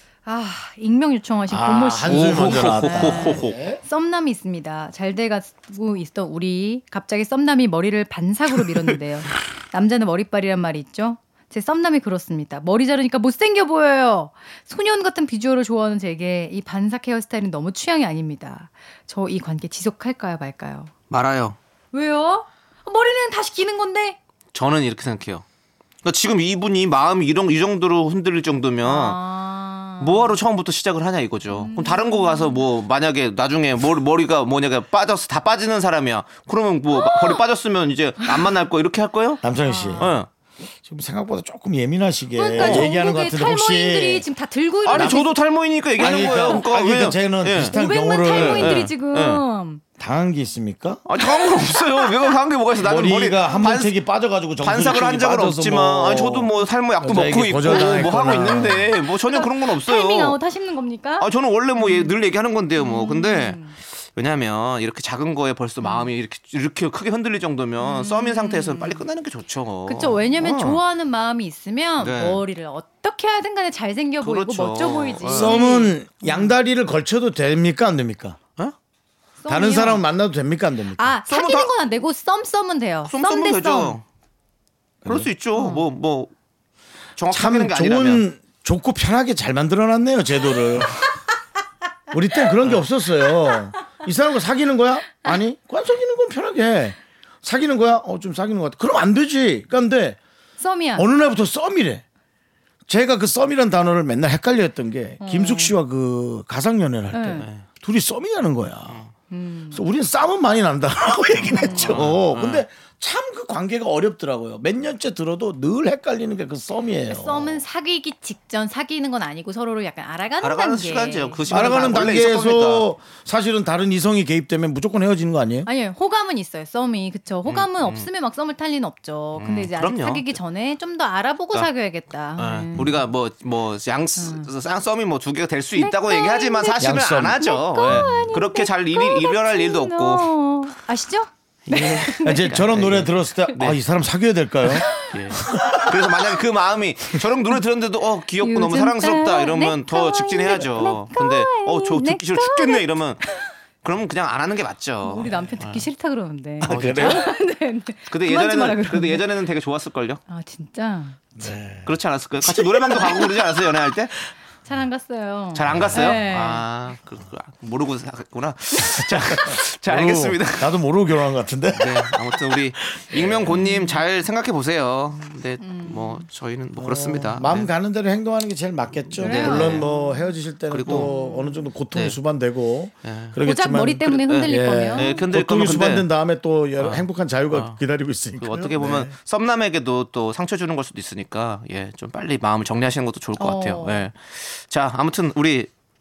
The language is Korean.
아, 익명 요청하신 아, 고모 씨. 한숨이 먼저 나왔다. 호호호호. 썸남이 있습니다. 잘 돼가고 있던 우리 갑자기 썸남이 머리를 반삭으로 밀었는데요. 남자는 머리빨이란 말이 있죠. 제 썸남이 그렇습니다. 머리 자르니까 못생겨 보여요. 소년 같은 비주얼을 좋아하는 제게 이 반삭 헤어스타일은 너무 취향이 아닙니다. 저 이 관계 지속할까요 말까요? 말아요. 왜요? 머리는 다시 기는 건데. 저는 이렇게 생각해요. 그러니까 지금 이분이 마음이 이런 이 정도로 흔들릴 정도면 아, 뭐하러 처음부터 시작을 하냐 이거죠. 그럼 다른 거 가서 뭐 만약에 나중에 머리, 머리가 뭐냐가 빠졌어 다 빠지는 사람이야. 그러면 뭐 머리 빠졌으면 이제 안 만날 거 이렇게 할 거예요? 남창희 씨 예. 지금 생각보다 조금 예민하시게 아. 그러니까 얘기하는 것 전국의 같은데 혹시 탈모인들이 지금 다 들고 있는 아니 저도 탈모이니까 얘기하는 아니, 거예요. 그러니까- 아니, 그러니까 왜냐면- 저는 비슷한 500만 경우를- 탈모인들이 예, 지금 당한 게 있습니까? 아니 당황은 없어요. 내가 당한 게 뭐가 있어? 나는 머리 머리가 한 반- 번책이 빠져가지고 반삭을 한 적은 없지만 아니 저도 뭐 탈모 약도 여자에게 먹고 있고 거절당했거나. 뭐 하고 있는데 뭐 전혀 그런 건 없어요. 타이밍 아웃 하시는 겁니까? 아 저는 원래 뭐 음. 늘 얘기하는 건데요 뭐 근데 왜냐하면 이렇게 작은 거에 벌써 마음이 이렇게 이렇게 크게 흔들릴 정도면 썸인 상태에서 빨리 끝내는 게 좋죠. 음. 그렇죠. 왜냐면 어. 좋아하는 마음이 있으면 네. 머리를 어떻게 하든 간에 잘생겨 보이고 그렇죠. 멋져 보이지. 어. 썸은 양다리를 걸쳐도 됩니까 안 됩니까? 썸이요. 다른 사람 만나도 됩니까 안 됩니까? 아 썸은 사귀는 다- 건 안 되고 썸 썸은 돼요. 아, 썸 썸은 썸대 되죠. 썸. 그럴 수 있죠. 어. 뭐 뭐 참 정확하게 는게 아니라면 좋은 좋고 편하게 잘 만들어놨네요 제도를. 우리 땐 그런 게 없었어요. 이 사람과 사귀는 거야? 아니, 그냥 사귀는 건 편하게 해. 사귀는 거야? 어, 좀 사귀는 것 같아. 그럼 안 되지. 그러니까 그런데 썸이야. 어느 날부터 썸이래. 제가 그 썸이란 단어를 맨날 헷갈려 했던 게 김숙 씨와 그 가상 연애를 할 때 둘이 썸이라는 거야. 그래서 우리는 싸움은 많이 난다라고 얘기를 어. 했죠. 근데 참 그 관계가 어렵더라고요. 몇 년째 들어도 늘 헷갈리는 게 그 썸이에요. 썸은 사귀기 직전 사귀는 건 아니고 서로를 약간 알아가는, 알아가는 단계. 음. 시간이죠. 그 시간은 알아가는 다 원래 있었던 거니까. 단계에서 사실은 다른 이성이 개입되면 무조건 헤어지는 거 아니에요? 아니요 호감은 있어요 썸이 그쵸 호감은 없으면 막 썸을 탈 리는 없죠 근데 이제 아직 음, 그럼요. 사귀기 전에 좀 더 알아보고 사귀어야겠다 음. 예. 우리가 뭐 뭐양 쌍썸이 뭐 두 개가 될 수 있다고 얘기하지만 사실은 양썸. 안 하죠. 예. 그렇게 잘 일이 이별할 일도 없고 어, 아시죠? 네. 이제 네. 저런 노래 들었을 때, 아, 이 사람 사귀어야 될까요? 예. 그래서 만약에 그 마음이 저런 노래 들었는데도 어 귀엽고 너무 요즘 사랑스럽다 따라 이러면 내 더 거에 직진해야죠. 내 근데 거에 어 저 듣기 싫어 내 거에 죽겠네 이러면 그러면 그냥 안 하는 게 맞죠. 뭐 어, 그렇죠? 우리 남편 듣기 싫다 그러는데. 아, 그래요? 네, 네. 아, 네. 근데 그만 좀 하라 예전에는 그러는데. 네. 근데 예전에는 되게 좋았을걸요. 아 진짜 그렇지 않았을까요? 같이 노래방도 가고 그러지 않았어요 연애할 때? 잘 안 갔어요. 잘 안 갔어요? 네. 아, 그, 그, 아, 모르고 갔구나. 자, 자 알겠습니다. 모르고, 어, 나도 모르고 결혼한 것 같은데. 네, 아무튼 우리 익명고님 잘 생각해 보세요. 근데 음. 뭐 저희는 어, 뭐 그렇습니다. 어, 마음 네. 가는 대로 행동하는 게 제일 맞겠죠. 그래요. 물론 뭐 헤어지실 때는 그리고- 또 어느 정도 고통이 네. 수반되고 고작 그러겠지만 머리 때문에 흔들릴 예. 거면 네, 근데 고통이 그건 근데- 수반된 다음에 또 여러- 행복한 자유가 아. 기다리고 네. 있으니까 그리고 어떻게 보면 썸남에게도 또 상처 주는 걸 수도 있으니까 예, 좀 빨리 마음을 정리하시는 것도 좋을 것 어. 같아요. 예. 자, 아무튼 우리